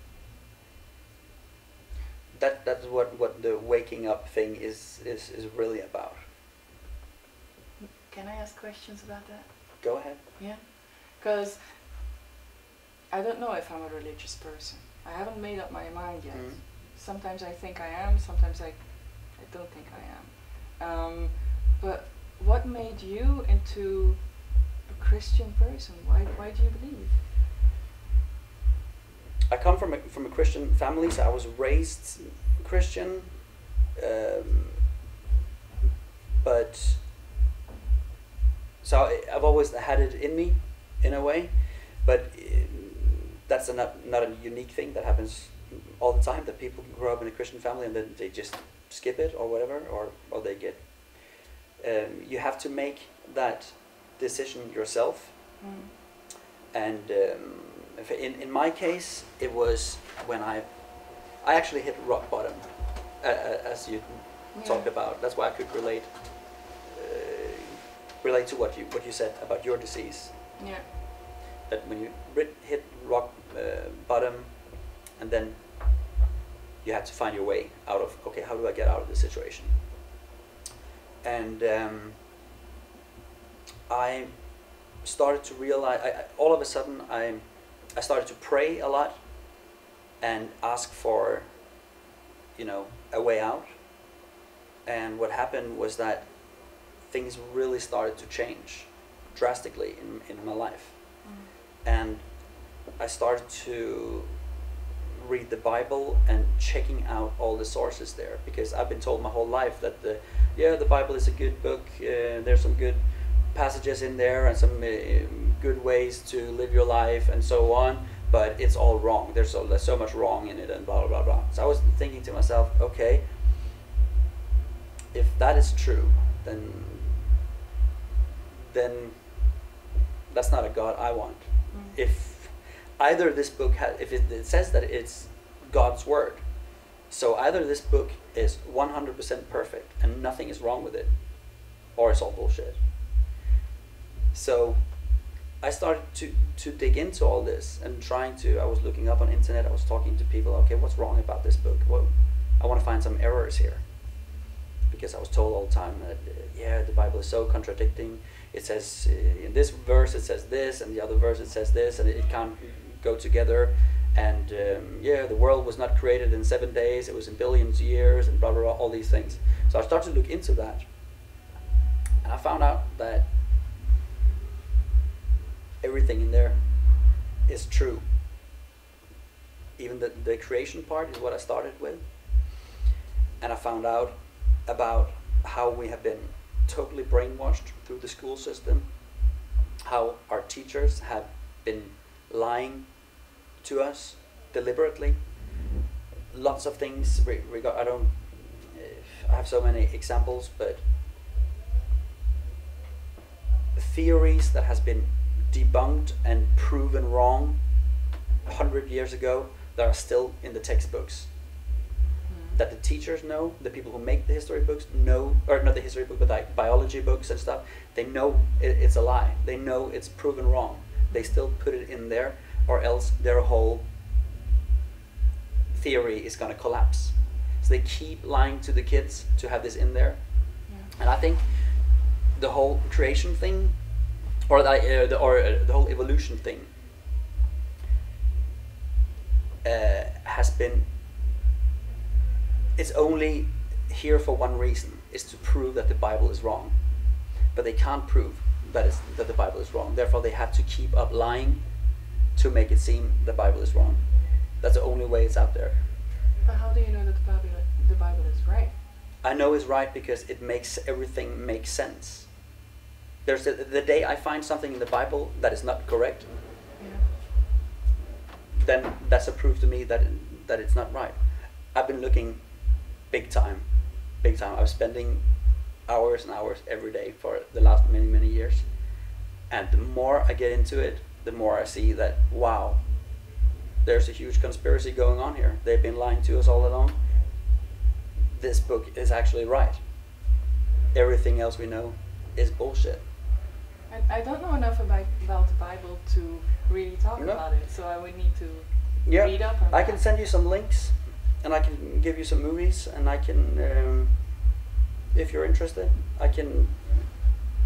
that that's what what the waking up thing is is is really about. Can I ask questions about that? Go ahead. Yeah. Because I don't know if I'm a religious person. I haven't made up my mind yet. Mm. Sometimes I think I am, sometimes I, I don't think I am. Um, but what made you into a Christian person? Why, why do you believe? I come from a, from a Christian family, so I was raised Christian. Um, but so I, I've always had it in me, in a way. But um, that's a not not a unique thing that happens all the time. That people grow up in a Christian family and then they just skip it or whatever, or or they get. Um, you have to make that decision yourself. Mm. and um, in, in my case it was when I I actually hit rock bottom uh, as you talked about. That's why I could relate uh, relate to what you what you said about your disease. Yeah. that when you hit rock uh, bottom and then you had to find your way out of okay how do I get out of this situation and um, I started to realize I, I, all of a sudden I I started to pray a lot and ask for you know a way out and what happened was that things really started to change drastically in, in my life Mm. and I started to read the Bible and checking out all the sources there because I've been told my whole life that the yeah the Bible is a good book uh, there's some good passages in there and some uh, good ways to live your life and so on, but it's all wrong. There's so there's so much wrong in it and blah blah blah blah. So I was thinking to myself, okay, if that is true, then then that's not a God I want. Mm. If either this book has, if it, it says that it's God's word, so either this book is 100% perfect and nothing is wrong with it, or it's all bullshit. So I started to, to dig into all this and trying to, I was looking up on internet, I was talking to people, okay, what's wrong about this book? Well, I want to find some errors here. Because I was told all the time that, uh, yeah, the Bible is so contradicting. It says, uh, in this verse it says this, and the other verse it says this, and it can't go together. And um, yeah, the world was not created in seven days, it was in billions of years, and blah, blah, blah, all these things. So I started to look into that. And I found out that everything in there is true. Even the, the creation part is what I started with. And I found out about how we have been totally brainwashed through the school system, how our teachers have been lying to us deliberately. Lots of things. We, we got, I don't. I have so many examples, but theories that has been debunked and proven wrong a hundred years ago that are still in the textbooks Mm. that the teachers know, the people who make the history books know, or not the history book, but like biology books and stuff, they know it, it's a lie. They know it's proven wrong. They still put it in there, or else their whole theory is going to collapse. So they keep lying to the kids to have this in there. Yeah. And I think the whole creation thing, or the, uh, the or uh, the whole evolution thing, uh, has been. It's only here for one reason: is to prove that the Bible is wrong. But they can't prove that is that the Bible is wrong. Therefore, they have to keep up lying to make it seem the Bible is wrong. That's the only way it's out there. But how do you know that the Bible, the Bible is right? I know it's right because it makes everything make sense. There's the, the day I find something in the Bible that is not correct, Yeah. then that's a proof to me that that it's not right. I've been looking big time, big time. I was spending hours and hours every day for the last many many years, and the more I get into it, the more I see that wow, there's a huge conspiracy going on here. They've been lying to us all along. This book is actually right. Everything else we know is bullshit. I, I don't know enough about, about the Bible to really talk No. about it, so I would need to Yeah, read up on I that. can send you some links, and I can give you some movies, and I can, um, if you're interested, I can,